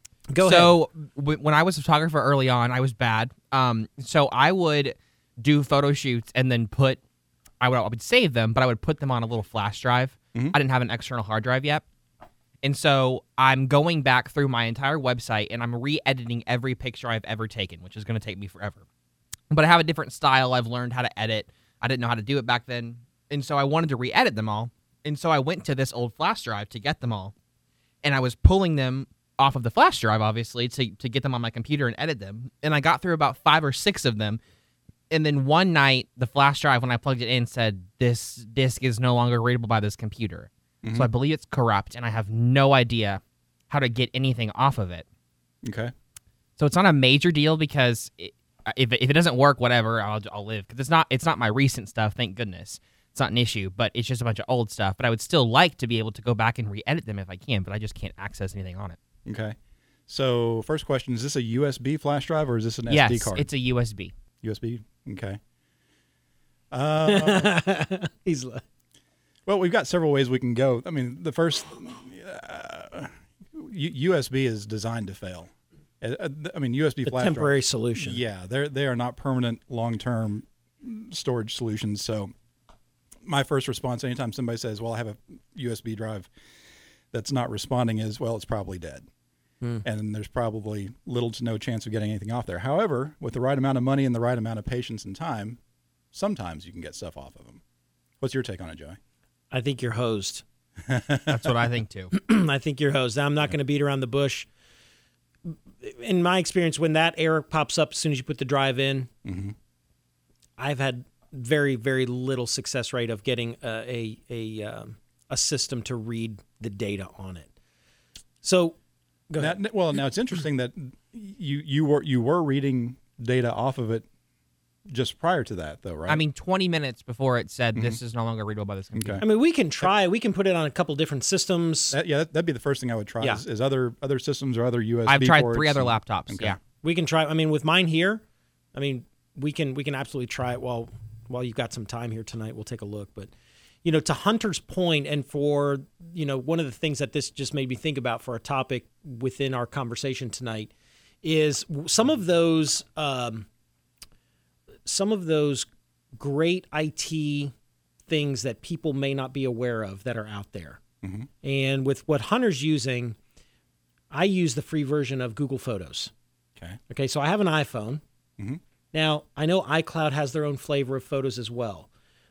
go ahead. so w- when I was a photographer early on, I was bad. Um, so I would do photo shoots and then put, I would I would save them, but I would put them on a little flash drive. Mm-hmm. I didn't have an external hard drive yet, and so I'm going back through my entire website and I'm re-editing every picture I've ever taken, which is going to take me forever. But I have a different style. I've learned how to edit. I didn't know how to do it back then, and so I wanted to re-edit them all. And so I went to this old flash drive to get them all and I was pulling them off of the flash drive, obviously, to, to get them on my computer and edit them. And I got through about five or six of them. And then one night, the flash drive, when I plugged it in, said, This disk is no longer readable by this computer. So I believe it's corrupt, and I have no idea how to get anything off of it. Okay. So it's not a major deal because it, if, if it doesn't work, whatever, I'll, I'll live. Because it's not it's not my recent stuff, thank goodness. It's not an issue, but it's just a bunch of old stuff. But I would still like to be able to go back and re-edit them if I can, but I just can't access anything on it. Okay. So, first question: Is this a USB flash drive or is this an yes, SD card? it's a USB. USB. Okay. He's li- Well, we've got several ways we can go. I mean, the first uh, U- USB is designed to fail. Uh, uh, I mean, USB the flash drive- temporary solution. Yeah, they're they are not permanent long term storage solutions. So my first response anytime somebody says, Well, I have a USB drive that's not responding is well, it's probably dead. And there's probably little to no chance of getting anything off there. However, with the right amount of money and the right amount of patience and time, sometimes you can get stuff off of them. What's your take on it, Joey? I think you're hosed. That's what I think too. I think you're hosed. I'm not going to beat around the bush. In my experience, when that error pops up as soon as you put the drive in, I've had very, very little success rate of getting uh, a a um, a system to read the data on it. So Go Now- ahead. n- well, now it's interesting that you you were you were reading data off of it just prior to that, though, right? I mean, 20 minutes before it said this is no longer readable by this computer. Mm-hmm. okay. I mean, we can try. We can put it on a couple different systems. That- yeah, that'd be the first thing I would try Yeah. is, is other other systems or other USB. I've tried ports three other and- laptops. Okay. Yeah. we can try. I mean, with mine here, I mean, we can we can absolutely try it while while you've got some time here tonight. We'll take a look, but you know, to Hunter's point, and for you know, one of the things that this just made me think about for a topic within our conversation tonight is w- some of those um, some of those great IT things that people may not be aware of that are out there. And with what Hunter's using, I use the free version of Google Photos. Okay. Okay, so I have an iPhone. Mhm. Now, I know iCloud has their own flavor of photos as well.